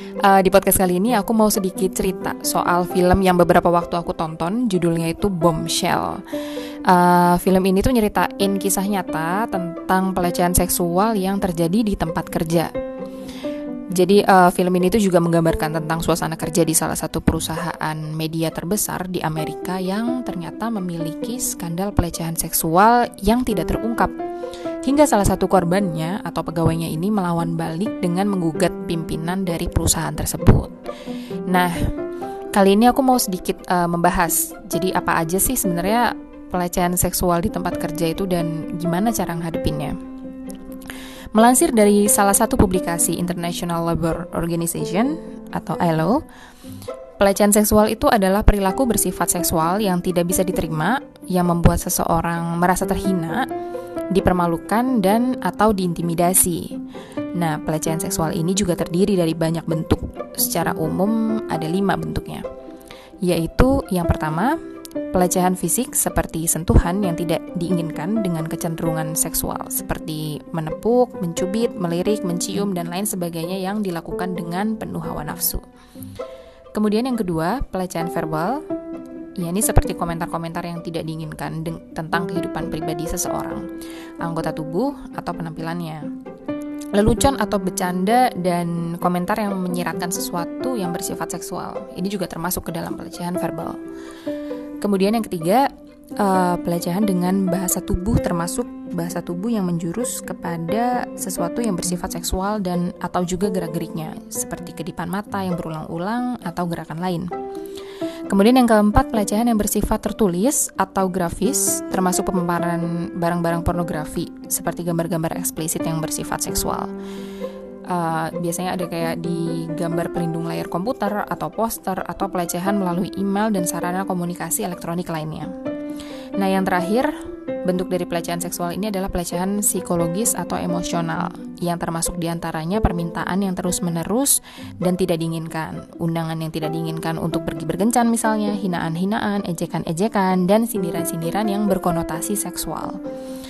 Uh, Di podcast kali ini aku mau sedikit cerita soal film yang beberapa waktu aku tonton Judulnya itu Bombshell. Uh, Film ini tuh nyeritain kisah nyata tentang pelecehan seksual yang terjadi di tempat kerja. Jadi uh, film ini tuh juga menggambarkan tentang suasana kerja di salah satu perusahaan media terbesar di Amerika yang ternyata memiliki skandal pelecehan seksual yang tidak terungkap. Hingga salah satu korbannya atau pegawainya ini melawan balik dengan menggugat pimpinan dari perusahaan tersebut. Nah, kali ini aku mau sedikit uh, membahas. Jadi apa aja sih sebenarnya pelecehan seksual di tempat kerja itu dan gimana cara menghadapinnya? Melansir dari salah satu publikasi International Labour Organization atau ILO, pelecehan seksual itu adalah perilaku bersifat seksual yang tidak bisa diterima, yang membuat seseorang merasa terhina, dipermalukan dan atau diintimidasi. Nah, pelecehan seksual ini juga terdiri dari banyak bentuk. Secara umum ada lima bentuknya, yaitu yang pertama pelecehan fisik seperti sentuhan yang tidak diinginkan dengan kecenderungan seksual seperti menepuk, mencubit, melirik, mencium dan lain sebagainya yang dilakukan dengan penuh hawa nafsu. Kemudian yang kedua, pelecehan verbal. Ya, ini seperti komentar-komentar yang tidak diinginkan tentang kehidupan pribadi seseorang, anggota tubuh atau penampilannya. Lelucon atau bercanda dan komentar yang menyiratkan sesuatu yang bersifat seksual. Ini juga termasuk ke dalam pelecehan verbal. Kemudian yang ketiga, uh, pelecehan dengan bahasa tubuh termasuk bahasa tubuh yang menjurus kepada sesuatu yang bersifat seksual dan atau juga gerak-geriknya seperti kedipan mata yang berulang-ulang atau gerakan lain. Kemudian yang keempat, pelecehan yang bersifat tertulis atau grafis termasuk pemaparan barang-barang pornografi seperti gambar-gambar eksplisit yang bersifat seksual uh, biasanya ada kayak di gambar pelindung layar komputer atau poster atau pelecehan melalui email dan sarana komunikasi elektronik lainnya. Nah, yang terakhir, bentuk dari pelecehan seksual ini adalah pelecehan psikologis atau emosional, yang termasuk di antaranya permintaan yang terus-menerus dan tidak diinginkan, undangan yang tidak diinginkan untuk pergi berkencan misalnya, hinaan-hinaan, ejekan-ejekan, dan sindiran-sindiran yang berkonotasi seksual.